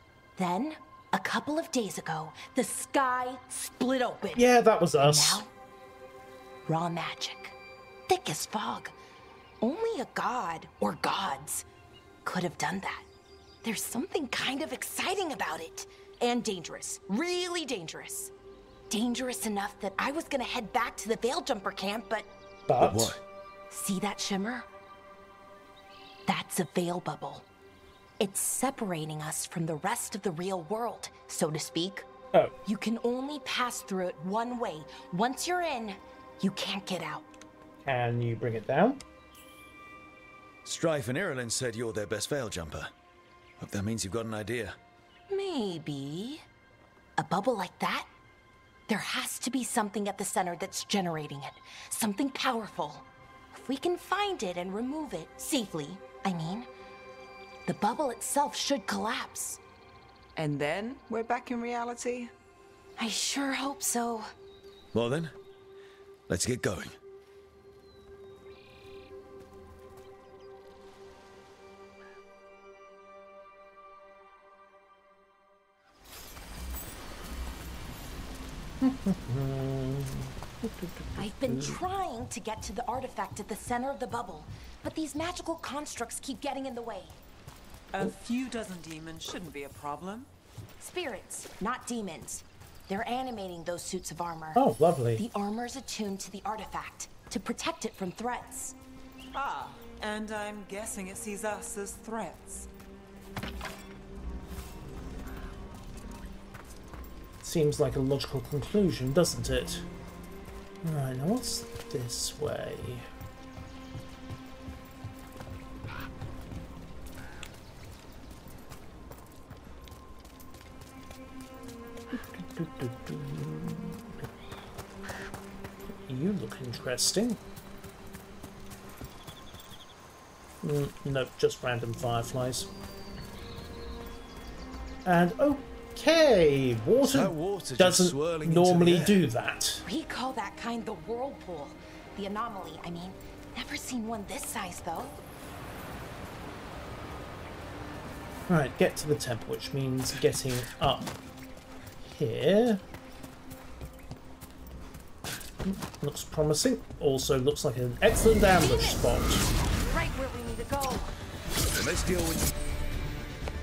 Then, a couple of days ago, the sky split open. Yeah, that was us. And now, raw magic. Thick as fog. Only a god or gods could have done that. There's something kind of exciting about it. And dangerous. Really dangerous. Dangerous enough that I was gonna head back to the Veil Jumper camp, but. But what? See that shimmer? That's a veil bubble. It's separating us from the rest of the real world, so to speak. Oh. You can only pass through it one way. Once you're in, you can't get out. Can you bring it down? Strife and Irelin said you're their best veil jumper. Hope that means you've got an idea. Maybe. A bubble like that? There has to be something at the center that's generating it. Something powerful. If we can find it and remove it safely, I mean, the bubble itself should collapse. And then we're back in reality? I sure hope so. Well then, let's get going. I've been trying to get to the artifact at the center of the bubble, but these magical constructs keep getting in the way. A few dozen demons shouldn't be a problem. Spirits, not demons. They're animating those suits of armor. Oh, lovely. The armor's attuned to the artifact to protect it from threats. Ah, and I'm guessing it sees us as threats. Seems like a logical conclusion, doesn't it? Right, now what's this way? You look interesting. Mm, nope, just random fireflies. And okay, water, water doesn't normally do that. We call that kind the whirlpool. The anomaly, I mean. Never seen one this size, though. Right, get to the temple, which means getting up here. Looks promising. Also looks like an excellent ambush spot. Right where we need to go. Let's deal with